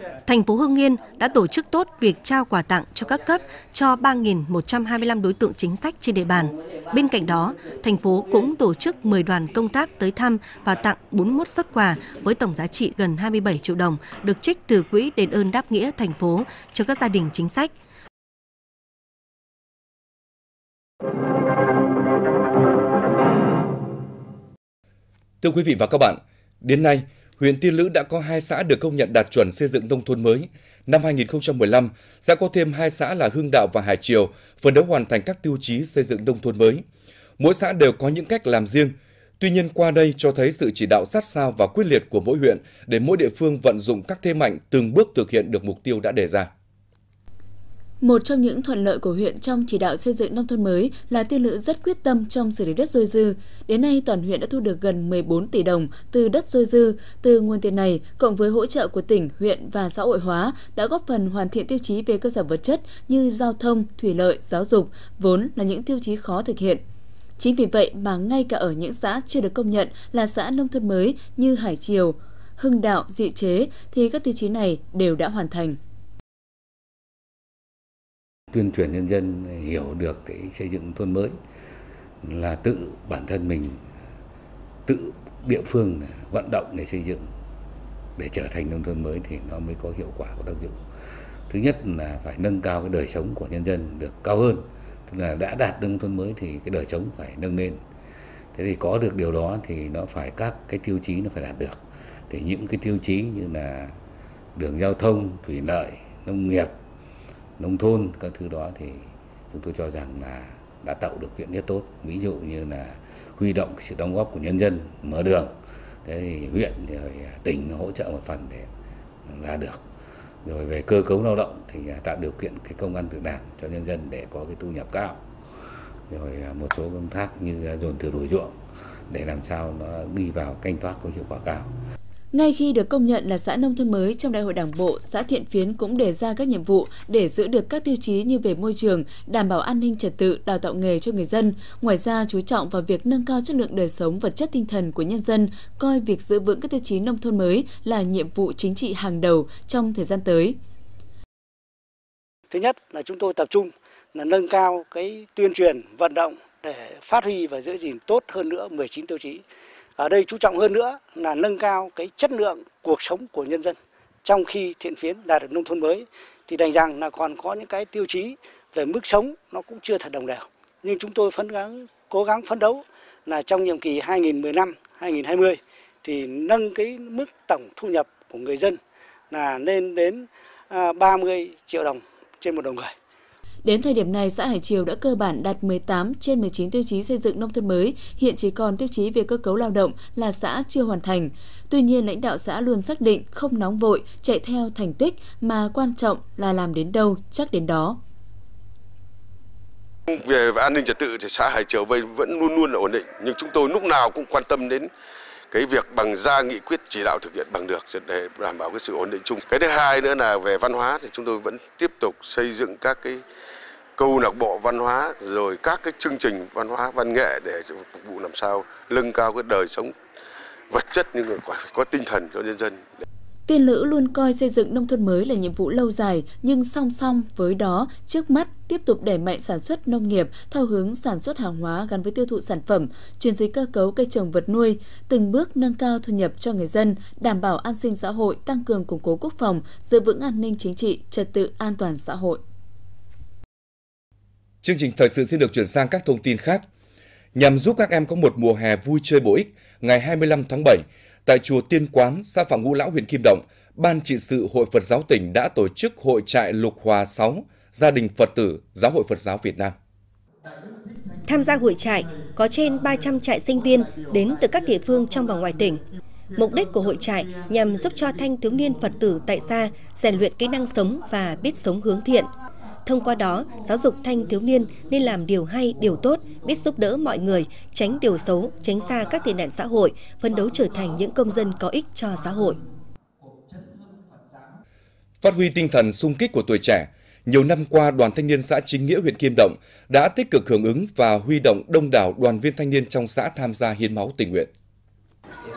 thành phố Hưng Yên đã tổ chức tốt việc trao quà tặng cho các cấp cho 3.125 đối tượng chính sách trên địa bàn. Bên cạnh đó, thành phố cũng tổ chức 10 đoàn công tác tới thăm và tặng 41 xuất quà với tổng giá trị gần 27 triệu đồng được trích từ quỹ đền ơn đáp nghĩa thành phố cho các gia đình chính sách. Thưa quý vị và các bạn, đến nay, huyện Tiên Lữ đã có hai xã được công nhận đạt chuẩn xây dựng nông thôn mới. Năm 2015 sẽ có thêm hai xã là Hưng Đạo và Hải Triều, phấn đấu hoàn thành các tiêu chí xây dựng nông thôn mới. Mỗi xã đều có những cách làm riêng. Tuy nhiên qua đây cho thấy sự chỉ đạo sát sao và quyết liệt của mỗi huyện để mỗi địa phương vận dụng các thế mạnh từng bước thực hiện được mục tiêu đã đề ra. Một trong những thuận lợi của huyện trong chỉ đạo xây dựng nông thôn mới là Tiên Lữ rất quyết tâm trong xử lý đất dôi dư. Đến nay, toàn huyện đã thu được gần 14 tỷ đồng từ đất dôi dư. Từ nguồn tiền này, cộng với hỗ trợ của tỉnh, huyện và xã hội hóa, đã góp phần hoàn thiện tiêu chí về cơ sở vật chất như giao thông, thủy lợi, giáo dục, vốn là những tiêu chí khó thực hiện. Chính vì vậy mà ngay cả ở những xã chưa được công nhận là xã nông thôn mới như Hải Triều, Hưng Đạo, Dị Chế thì các tiêu chí này đều đã hoàn thành tuyên truyền nhân dân hiểu được cái xây dựng thôn mới là tự bản thân mình, tự địa phương vận động để xây dựng để trở thành nông thôn mới thì nó mới có hiệu quả của tác dụng. Thứ nhất là phải nâng cao cái đời sống của nhân dân được cao hơn, tức là đã đạt nông thôn mới thì cái đời sống phải nâng lên. Thế thì có được điều đó thì nó phải, các cái tiêu chí nó phải đạt được. Thì những cái tiêu chí như là đường giao thông, thủy lợi, nông nghiệp nông thôn, các thứ đó thì chúng tôi cho rằng là đã tạo được kiện rất tốt. Ví dụ như là huy động sự đóng góp của nhân dân mở đường, thế thì huyện rồi tỉnh hỗ trợ một phần để là được. Rồi về cơ cấu lao động thì tạo điều kiện cái công an việc làm cho nhân dân để có cái thu nhập cao. Rồi một số công tác như dồn thừa đổi ruộng để làm sao nó đi vào canh tác có hiệu quả cao ngay khi được công nhận là xã nông thôn mới trong đại hội đảng bộ, xã Thiện Phiến cũng đề ra các nhiệm vụ để giữ được các tiêu chí như về môi trường, đảm bảo an ninh trật tự, đào tạo nghề cho người dân. Ngoài ra, chú trọng vào việc nâng cao chất lượng đời sống vật chất tinh thần của nhân dân, coi việc giữ vững các tiêu chí nông thôn mới là nhiệm vụ chính trị hàng đầu trong thời gian tới. Thứ nhất là chúng tôi tập trung là nâng cao cái tuyên truyền, vận động để phát huy và giữ gìn tốt hơn nữa 19 tiêu chí ở đây chú trọng hơn nữa là nâng cao cái chất lượng cuộc sống của nhân dân trong khi thiện phiến đạt được nông thôn mới, thì đành rằng là còn có những cái tiêu chí về mức sống nó cũng chưa thật đồng đều. Nhưng chúng tôi phấn gắng, cố gắng phấn đấu là trong nhiệm kỳ 2015-2020 thì nâng cái mức tổng thu nhập của người dân là lên đến à, 30 triệu đồng trên một đầu người. Đến thời điểm này, xã Hải Triều đã cơ bản đạt 18 trên 19 tiêu chí xây dựng nông thôn mới, hiện chỉ còn tiêu chí về cơ cấu lao động là xã chưa hoàn thành. Tuy nhiên, lãnh đạo xã luôn xác định không nóng vội, chạy theo thành tích mà quan trọng là làm đến đâu chắc đến đó. Về an ninh trật tự thì xã Hải Triều vẫn luôn luôn là ổn định, nhưng chúng tôi lúc nào cũng quan tâm đến cái việc bằng ra nghị quyết chỉ đạo thực hiện bằng được để đảm bảo cái sự ổn định chung. Cái thứ hai nữa là về văn hóa thì chúng tôi vẫn tiếp tục xây dựng các cái câu lạc bộ văn hóa rồi các cái chương trình văn hóa văn nghệ để phục vụ làm sao nâng cao cái đời sống vật chất nhưng mà phải có tinh thần cho nhân dân. Tiên Lữ luôn coi xây dựng nông thôn mới là nhiệm vụ lâu dài, nhưng song song với đó, trước mắt tiếp tục đẩy mạnh sản xuất nông nghiệp theo hướng sản xuất hàng hóa gắn với tiêu thụ sản phẩm, chuyển dịch cơ cấu cây trồng vật nuôi, từng bước nâng cao thu nhập cho người dân, đảm bảo an sinh xã hội, tăng cường củng cố quốc phòng, giữ vững an ninh chính trị, trật tự an toàn xã hội. Chương trình thời sự xin được chuyển sang các thông tin khác. Nhằm giúp các em có một mùa hè vui chơi bổ ích, ngày 25 tháng 7, tại chùa Tiên Quán, xã Phạm Ngũ Lão, huyện Kim Động, Ban trị sự Hội Phật giáo tỉnh đã tổ chức hội trại Lục Hòa 6, gia đình Phật tử, Giáo hội Phật giáo Việt Nam. Tham gia hội trại có trên 300 trại sinh viên đến từ các địa phương trong và ngoài tỉnh. Mục đích của hội trại nhằm giúp cho thanh thiếu niên Phật tử tại gia rèn luyện kỹ năng sống và biết sống hướng thiện – Thông qua đó, giáo dục thanh thiếu niên nên làm điều hay, điều tốt, biết giúp đỡ mọi người, tránh điều xấu, tránh xa các tệ nạn xã hội, phấn đấu trở thành những công dân có ích cho xã hội. Phát huy tinh thần sung kích của tuổi trẻ, nhiều năm qua, Đoàn Thanh niên xã Chính Nghĩa huyện Kim Động đã tích cực hưởng ứng và huy động đông đảo đoàn viên thanh niên trong xã tham gia hiến máu tình nguyện.